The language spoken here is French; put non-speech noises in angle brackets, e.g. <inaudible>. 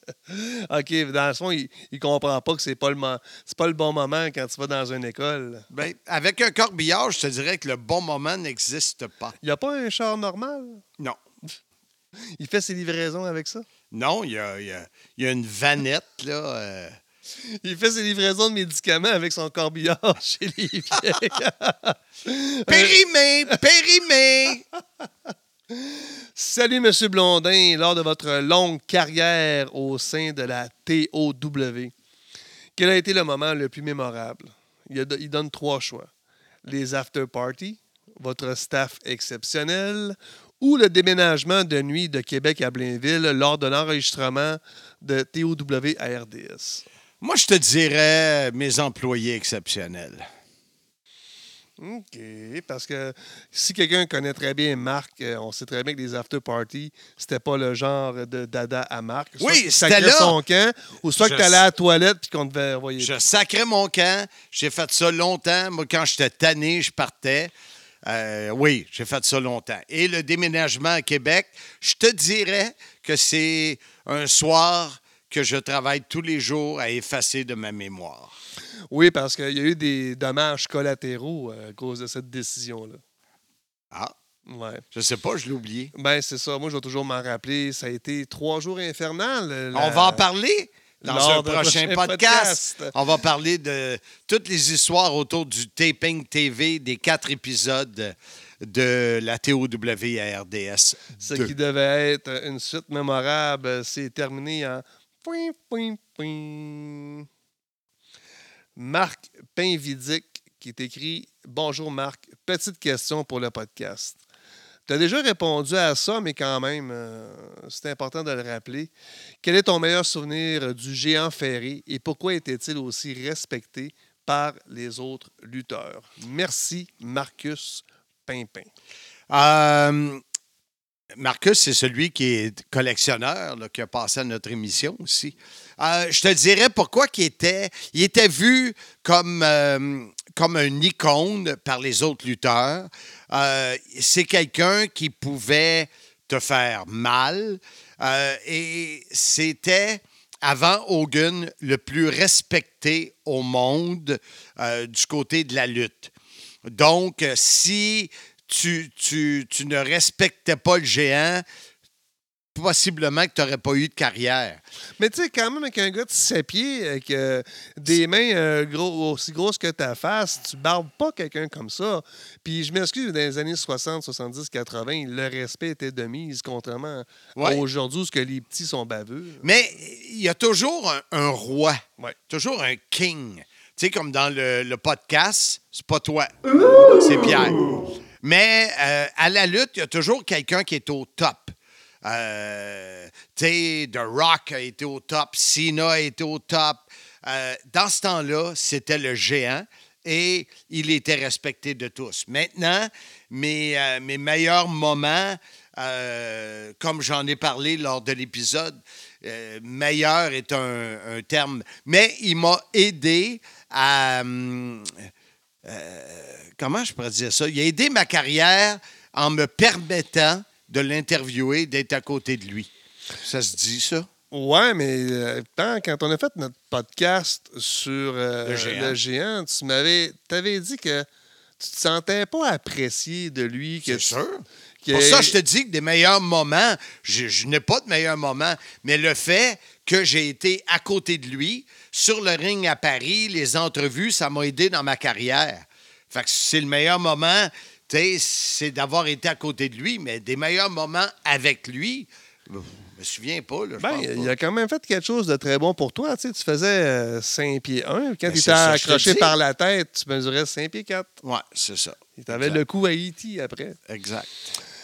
OK, dans le fond, il, il comprend pas que c'est pas le pas le bon moment quand tu vas dans une école. Ben, avec un corbillard, je te dirais que le bon moment n'existe pas. Il n'y a pas un char normal? Non. Il fait ses livraisons avec ça? Non, il y a, y a une vanette, là. euh, Il fait ses livraisons de médicaments avec son corbillard <laughs> chez les vieilles. Périmé! Périmé! <laughs> Salut, M. Blondin. Lors de votre longue carrière au sein de la TOW, quel a été le moment le plus mémorable? Il donne trois choix. Les after-parties, votre staff exceptionnel ou le déménagement de nuit de Québec à Blainville lors de l'enregistrement de TOW à RDS. Moi, je te dirais mes employés exceptionnels. OK, parce que si quelqu'un connaît très bien Marc, euh, on sait très bien que les after-parties, c'était pas le genre de dada à Marc. Soit Oui, c'était là. son camp, ou soit Je que tu allais à la toilette puis qu'on devait envoyer. Je sacrais mon camp. J'ai fait ça longtemps. Moi, quand j'étais tanné, je partais. Euh, oui, j'ai fait ça longtemps. Et le déménagement à Québec, je te dirais que c'est un soir que je travaille tous les jours à effacer de ma mémoire. Oui, parce qu'il y a eu des dommages collatéraux euh, à cause de cette décision-là. Ah, Ouais. je sais pas, je l'ai oublié. Ben, c'est ça. Moi, je vais toujours m'en rappeler. Ça a été trois jours infernal. euh, On va en parler dans lors un prochain prochain podcast. podcast. On va parler de toutes les histoires autour du taping TV des quatre épisodes de la TOW à RDS. Ce 2. qui devait être une suite mémorable, euh, c'est terminé en. Marc Pinvidic qui est écrit Bonjour Marc, petite question pour le podcast. Tu as déjà répondu à ça, mais quand même, euh, c'est important de le rappeler. Quel est ton meilleur souvenir du géant ferré et pourquoi était-il aussi respecté par les autres lutteurs? Merci, Marcus Pimpin. Euh, Marcus, c'est celui qui est collectionneur, qui a passé à notre émission aussi. Euh, je te dirais pourquoi il était, il était vu comme, euh, comme une icône par les autres lutteurs. Euh, c'est quelqu'un qui pouvait te faire mal euh, et c'était avant Hogan le plus respecté au monde du côté de la lutte. Donc, si tu, tu, tu ne respectais pas le géant, possiblement que tu n'aurais pas eu de carrière. Mais tu sais, quand même, avec un gars de 7 pieds, avec euh, des mains euh, gros, aussi grosses que ta face, tu barbes pas quelqu'un comme ça. Puis je m'excuse, dans les années 60, 70, 80, le respect était de mise, contrairement Ouais. à aujourd'hui, où ce que les petits sont baveux. Mais il y a toujours un, un roi, Ouais. toujours un king. Tu sais, comme dans le, le podcast, c'est pas toi, c'est Pierre. Mais euh, à la lutte, il y a toujours quelqu'un qui est au top. Euh, The Rock a été au top, Cena a été au top. Euh, dans ce temps-là, c'était le géant et il était respecté de tous. Maintenant, mes, euh, mes meilleurs moments, comme j'en ai parlé lors de l'épisode, meilleur est un, un terme, mais il m'a aidé à... comment je pourrais dire ça? Il a aidé ma carrière en me permettant de l'interviewer, d'être à côté de lui. Ça se dit, ça? Ouais, mais euh, quand, on a fait notre podcast sur euh, Le géant. le géant, tu m'avais avais dit que tu te sentais pas apprécié de lui. que C'est sûr. que- Pour ça, je te dis que des meilleurs moments, je, je n'ai pas de meilleurs moments, mais le fait que j'ai été à côté de lui, sur le ring à Paris, les entrevues, ça m'a aidé dans ma carrière. Fait que c'est le meilleur moment, tu sais, c'est d'avoir été à côté de lui, mais des meilleurs moments avec lui, je me souviens pas, là, Ben, il a quand même fait quelque chose de très bon pour toi. Tu, sais, tu faisais 5 pieds 1. Quand Ben, je te accroché par la tête, tu mesurais 5 pieds 4. Ouais, c'est ça. Avais Exact. le coup à E.T. après. Exact.